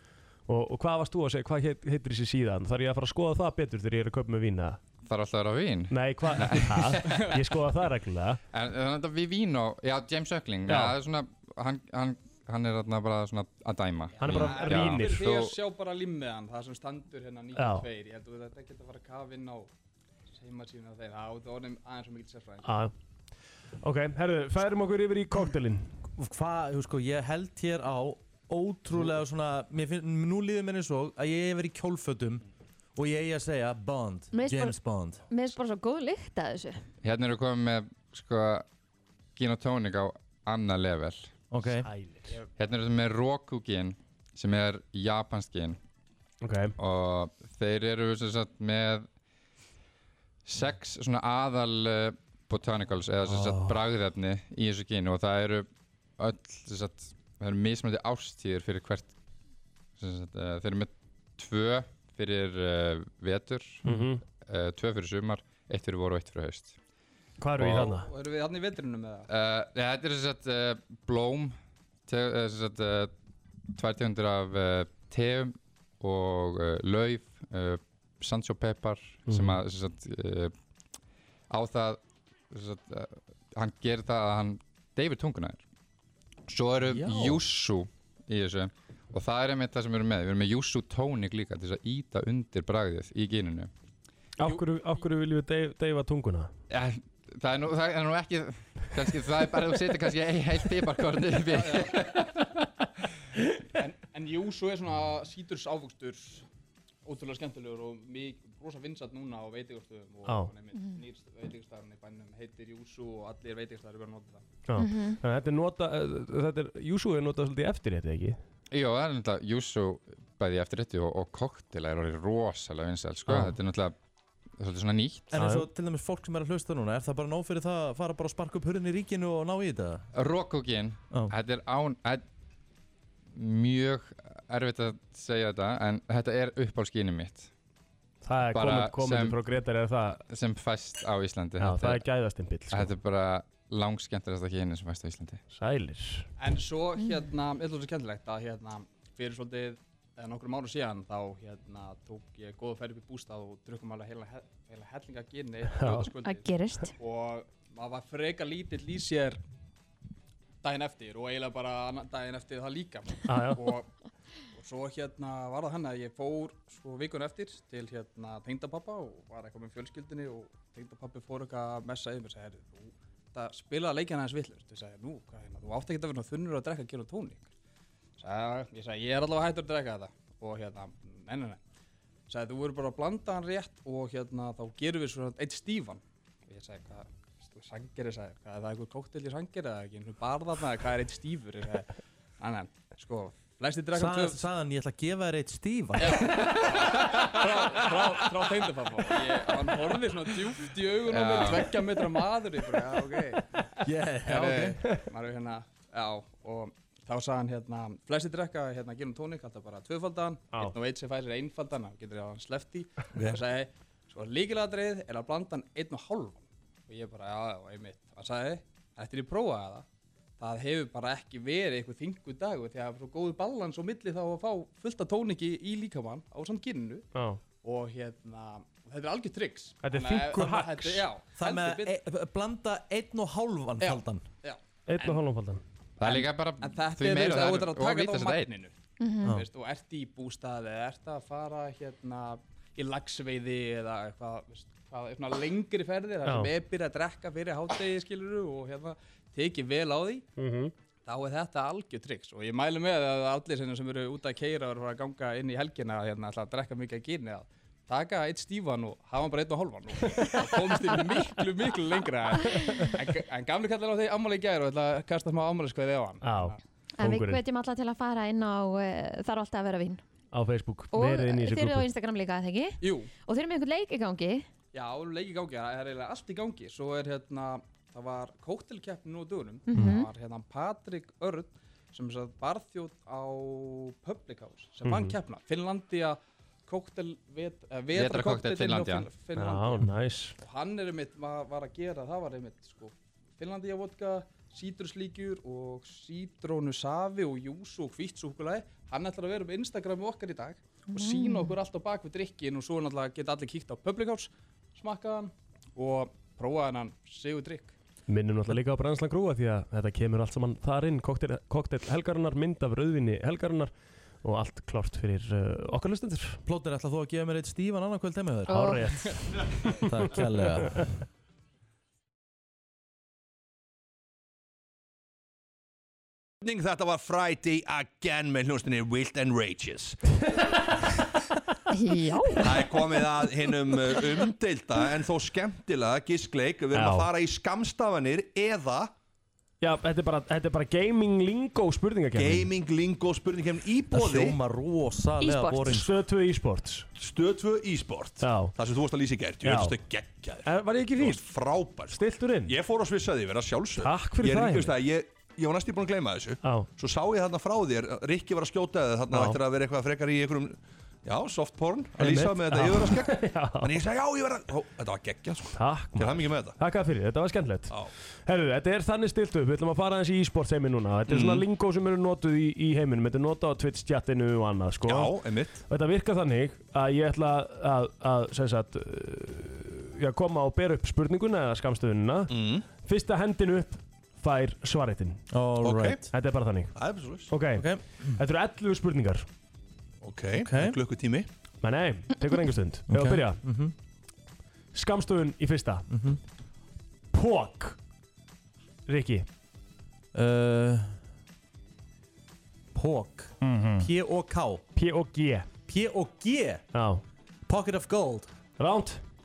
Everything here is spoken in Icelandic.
og, og hvað varst þú að segja, hvað heit, heitir þessi síðan þarf ég að fara að skoða það betur þegar ég er að kaupa með vín eða? Það er alltaf að vera vín. Nei, hvað, ekki það, ég skoða það reglulega En þannig að við vín og, já, James Ökling, Já. já. það er svona hann, hann, hann er þarna bara svona að dæma Hann er bara Já. rýnir. Þið Þú- sjá bara limmiðan, það sem standur hérna Já. 92, ég held að þetta geta að fara að kafa inn á heimasíðuna þeir, það átti orðin aðeins svo mikið sérfræðing. Já, já. Ok, herru, færum okkur yfir í koktelin Hvað, þú sko, ég held hér á ótrúlega svona, mér finn, nú líður mér eins og að ég hef verið í kjólfötum og ég eigi að segja Bond, Mér finnst bara- James Bond. Mér finnst bara svo góð lykt að þessu. Hérna eru komið með sko gin og tónik á annað level Ok Sælir. Hérna eru með Roku gin sem er japansk gin Ok Og þeir eru sem sagt með sex svona aðal uh, botanicals eða sem sagt Oh. bragðefni í þessu ginu og það eru öll sem sagt, það eru mismöndi ástíður fyrir hvert sem sagt, uh, þeir eru með tvö fyrir uh, vetur Mhm. uh, tvö fyrir sumar, eitt fyrir voru og eitt fyrir haust Hvað eru í Og- þarna? Og eru við hann í vetrinum með það? Uh, nei, þetta er sem sagt uh, blóm te, uh, sem sagt uh, tvær tegundir af uh, teum og uh, lauf uh, sancho pepper sem að sem sagt, uh, á það sem sagt, uh, hann gerir það að hann deyfir tunguna þér svo eru Já. jússu í þessu og það er einmitt það sem við erum með við erum með jússu tónik líka til þess að íta undir bragðið í gíninu Af hverju, af hverju viljum við deyf- deyfa tunguna? Ja, það, er nú, það er nú ekki kannski, það er bara að þú setja kannski ein- heilt piparkorn yfir en, en jú, svo er svona síturs ávöxtur ótrúlega skemmtilegur og mikið rosa vinsat núna á veitingarstöðum og Já. nefnir nýrst veitingarstæðurinn í bænum heitir Júsu og allir veitingarstæður eru bara að nota það. Já, Mhm. þannig að þetta er nota, uh, þetta er, Júsú er notað svolítið eftir þetta ekki? Jó, það er náttúrulega júsu bæði eftirrétti og, og koktela er orðið rosalega vinsæl sko. Já. þetta er náttúrulega svolítið svona nýtt En eins og til dæmis fólk sem er að hlusta núna, er það bara nóg fyrir það að fara bara að sparka upp hurðin í ríkinu og ná í þetta? Rokugin, þetta er án þetta, mjög erfitt að segja þetta en þetta er uppálskinu mitt Það er Bara komið, komið sem- frá Gretar eða það sem fæst á Íslandi Já, Þetta það er gæðastimpill, sko. Þetta er bara langskemmtilegasta kynin sem fæst á Íslandi Sælir En svo hérna, ég ætlum svo skemmtilegt að hérna, fyrir svolítið eða nokkrum árum síðan þá hérna tók ég góða ferð upp í bústað og drukkum alveg heila, he- heila hellinga gini Það gerist. og maður var freka lítill í sér daginn eftir og eiginlega bara annan daginn eftir það líka Já, já. og, og svo hérna var það hann að ég fór svo vikun eftir til hérna tengdapappa og var eitthvað með fjölskyldinni og tengdapappi fór eitthvað að messa yfir og sagði, "Heyrðu, þú það spilaði leikjana aðeins villur þú sagði, nú, hvað hérna, þú átt ekki að vera svona þunnur að drekka gera tónik sagði, ég sagði, ég er allavega hættur að drekka þetta og hérna, nei, nei, nei sagði, þú verður bara að blanda hann rétt og hérna, þá gerum við svona eitt stífan og ég sagði, hvað, þú sangeri sagði, hvað er það einhver kóktel í sangeri eða ekki, einhver bar þarna, hvað er eitt stífur Ég sagði, nei, nei, sko, flestir drekka Sað, Saðan, ég ætla að gefa þér eitt stífa. frá, frá tengdapappa Ég- hann horfði svona djúft í augun á mér Já. tveggja metra maður ég bara, já, ok Yeah, já, ok. ok maður er hérna, já, og þá sagði hann hérna, flestir drekka hérna gin og tónik, alltaf bara tvöfaldan einn og einn sem fær sér einfaldan, hann getur hann sleppt í Vel. og sagði, sko líkiladrið er að blanda hann einn og hálfan og ég bara, já, já, einmitt, hann sagði eftir ég prófaði það það hefur bara ekki verið eitthvað þingu dagur því að það er svo góðu ballans og milli þá að fá fullta tóniki í líkamann á samt ginnu Já og hérna, þetta er algjör tryggs Þetta er þykkur hacks. Já, Það heldur með betur. að e blanda einn og hálfan kaldan. Já. Einn og hálfanfaldan Það er líka bara En þetta er, þú veist, þú ert að taka þetta á magninu Mhm. Þú veist, og ert í bústaði eða ert að fara hérna í lagsveiði eða eitthvað, veist, hvað, svona lengri ferðir þar sem Já. er byrjað að drekka fyrir hátegi skiluru og hérna tekið vel á Mhm. því Mhm. þá er þetta algjör tryggs og ég mælu með að allir hérna sem- sem eru út að keira og eru að fara að ganga inn í helgina og hérna, ætla að drekka mikið að gynni að taka eitt stífan og hafa hann bara einn og hálfan og þá komst þið miklu, miklu lengra en, en gamli kallar á því ámáli í gær og ætla að kasta smá ámáli skoðið á hann Já, En við kóngurinn hvetjum alla til að fara inn á uh, þar alltaf að vera vín. á Facebook Og Verið inn í þeir þessu eru á grúpu Instagram líka, eða ekki? Jú. Og þeir eru með einhvern leik í gangi. Já, leik í gangi, það er eiginlega allt í gangi Svo er hérna, það var kóktelkeppni nú á dögunum Mhm. Það var hérna Patrik Örn sem satt barþjóð á Public House sem vann Mhm. keppna Finnlandia kóktel vet, eh, Vetrarkóktel vetrarkóktelinn hjá Finnlandia. Finn- Já, Finnlandia næs Og hann er einmitt, var, var að gera, það var einmitt sko, Finnlandia vodka, sítruslíkjur og sítrónu safi og jús og hvítt súkulagi Hann ætlar að vera um Instagrami okkar í dag og sína okkur allt á bak við drikkin og svo náttúrulega geta allir kíkt á Public House smakkaðan og prófaðan hann sigur drikk Minnum náttúrulega líka á brennslan grúa því að þetta kemur allt saman þar inn kokteil, kokteil helgarinnar, mynd af rauðvinni helgarinnar og allt klárt fyrir uh, okkar lustendur Plóter, ætla þú að gefa mér eitt stífan annan kvöld heima hjá þér? Ó. Hárrétt. Takk kærlega Þetta var Friday Again með hljónstinni Wild and Rageous Já Það er komið að hinnum umdeilda en þó skemmtilega gískleik Við erum að Já. fara í skamstafanir eða Já, þetta er bara, þetta er bara gaming lingo spurningakefni Gaming lingo spurningakefni í Það bóði hljómar rosalega E-sports. boring. Stöð 2 e-sports Stöð 2 e-sport Það sem þú varst að lýsa í gert, Já. ég veist að geggja þér Var ég ekki fín? Frábær Stiltur inn Ég fór á svissaði, verða sjálfsög Takk fyrir ég, það, það veist, að, ég, ég var næstu búin að gleyma þessu Já. Svo sá ég þarna frá þér, Rikki var að skjóta þér Þarna Já. ættir að vera eitthvað frekar í einhverjum Já, soft porn, að Einmitt. lýsa með þetta Já. yfirvaraskegg En ég sagði, já, ég verða Ó, Þetta var geggja, sko Takk Til hæmingi með þetta Takk að fyrir, þetta var skemmtilegt Herru, þetta er þannig stilt upp, við ætlum að fara aðeins í e-sports heiminn núna Þetta er svona Mm. lingó sem eru notuð í, í heiminum Þetta er notað á Twitch chatinu og annað sko. Já, einmitt. Og Þetta virkar þannig að ég ætla að, að sem sagt, uh, já, koma og bera upp spurninguna eða skamstöðunina mm. Fyrsta hendin upp fær svaritinn Alright. Þetta er bara þannig Það er svoleiðis. okay. Þetta eru 11 spurningar Ok, okay. klukkutími Nei, nei, tekur engu stund Við okay. að byrja Mhm. Skamstöðun í fyrsta Pók Rikki uh, Pók Mhm. P-O-K P-O-G P-O-G Já Pocket of Gold Ránt